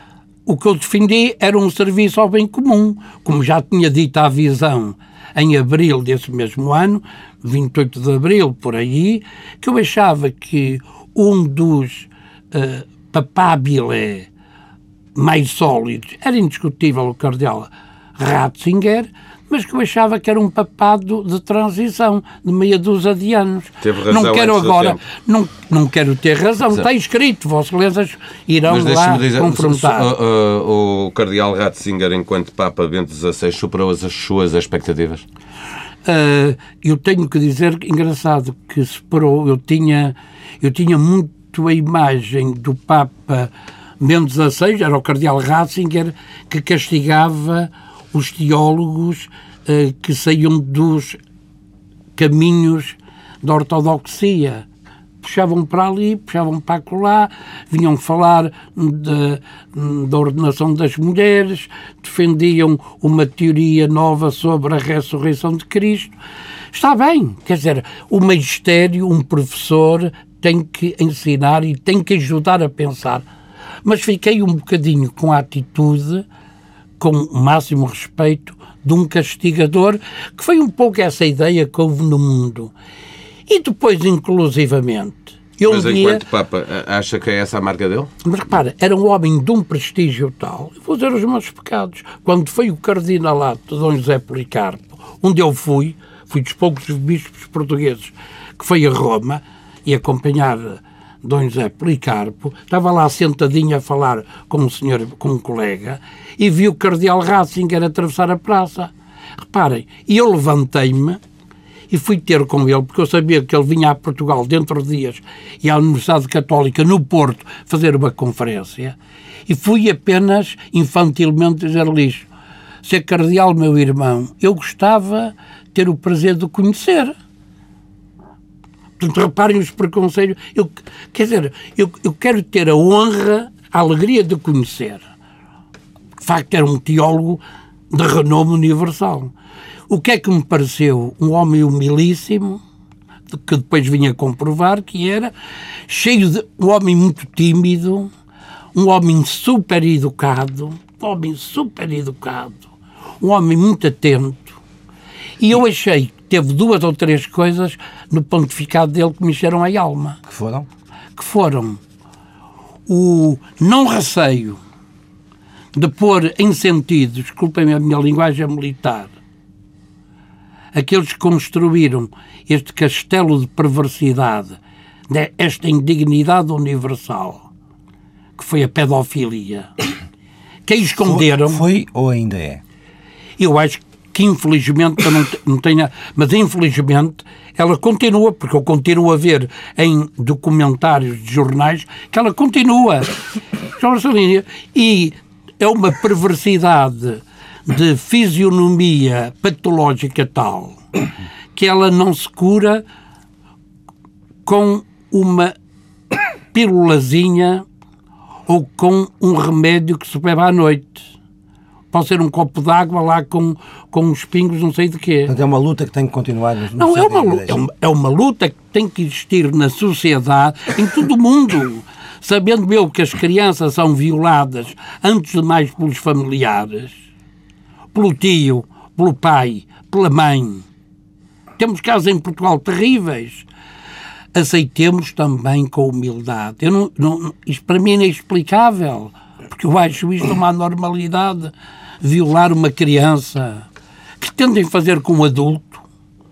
O que eu defendi era um serviço ao bem comum, como já tinha dito à visão em abril desse mesmo ano, 28 de abril, por aí, que eu achava que um dos uh, mais sólidos era indiscutível o cardeal Ratzinger, mas que eu achava que era um papado de transição, de meia dúzia de anos. Teve razão não quero agora, não, não quero ter razão, Exato. está escrito, Vossas Excelências irão lá dizer, confrontar. O, o, o cardeal Ratzinger, enquanto Papa Bento XVI, superou as suas expectativas? Uh, eu tenho que dizer, engraçado, que superou, eu tinha, eu tinha muito a imagem do Papa Bento XVI, era o cardeal Ratzinger, que castigava os teólogos uh, que saíam dos caminhos da ortodoxia. Puxavam para ali, puxavam para lá, vinham falar da ordenação das mulheres, defendiam uma teoria nova sobre a ressurreição de Cristo Está bem, quer dizer, o magistério, um professor, tem que ensinar e tem que ajudar a pensar. Mas fiquei um bocadinho com a atitude, com o máximo respeito, de um castigador, que foi um pouco essa ideia que houve no mundo. E depois, inclusivamente, eu Mas enquanto Papa, acha que é essa a marca dele? Mas repara, era um homem de um prestígio tal. vou dizer os meus pecados. Quando foi o cardinalato de Dom José Policarpo, onde eu fui, fui dos poucos bispos portugueses que foi a Roma e acompanhar Dom José Policarpo, estava lá sentadinho a falar com um senhor, com um colega, e viu o cardeal Ratzinger atravessar a praça. Reparem, e eu levantei-me e fui ter com ele, porque eu sabia que ele vinha a Portugal dentro de dias e à Universidade Católica, no Porto, fazer uma conferência. E fui apenas infantilmente dizer-lhe. Ser cardeal, meu irmão, eu gostava ter o prazer de conhecer. Portanto, reparem os preconceitos. Eu, quer dizer, eu, eu quero ter a honra, a alegria de conhecer. De facto, era um teólogo de renome universal. O que é que me pareceu? Um homem humilíssimo, que depois vinha comprovar que era, cheio de. um homem muito tímido, um homem super educado, um homem super educado, um homem muito atento. E eu achei que teve duas ou três coisas no pontificado dele que me encheram a alma. Que foram? Que foram o não receio de pôr em sentido, desculpem a minha linguagem militar, aqueles que construíram este castelo de perversidade, esta indignidade universal, que foi a pedofilia, que a esconderam. Foi, foi ou ainda é? Eu acho que infelizmente não, não tenha, mas infelizmente ela continua, porque eu continuo a ver em documentários de jornais que ela continua. E é uma perversidade de fisionomia patológica tal que ela não se cura com uma pílulazinha ou com um remédio que se bebe à noite. Pode ser um copo d'água lá com, com uns pingos, não sei de quê. Portanto, é uma luta que tem que continuar. No não, é uma, é, uma, é uma luta que tem que existir na sociedade, em todo o mundo. Sabendo eu que as crianças são violadas, antes de mais pelos familiares, pelo tio, pelo pai, pela mãe. Temos casos em Portugal terríveis. Aceitemos também com humildade. Eu não, não, isto para mim é inexplicável, porque eu acho isto uma anormalidade. Violar uma criança que tentem fazer com um adulto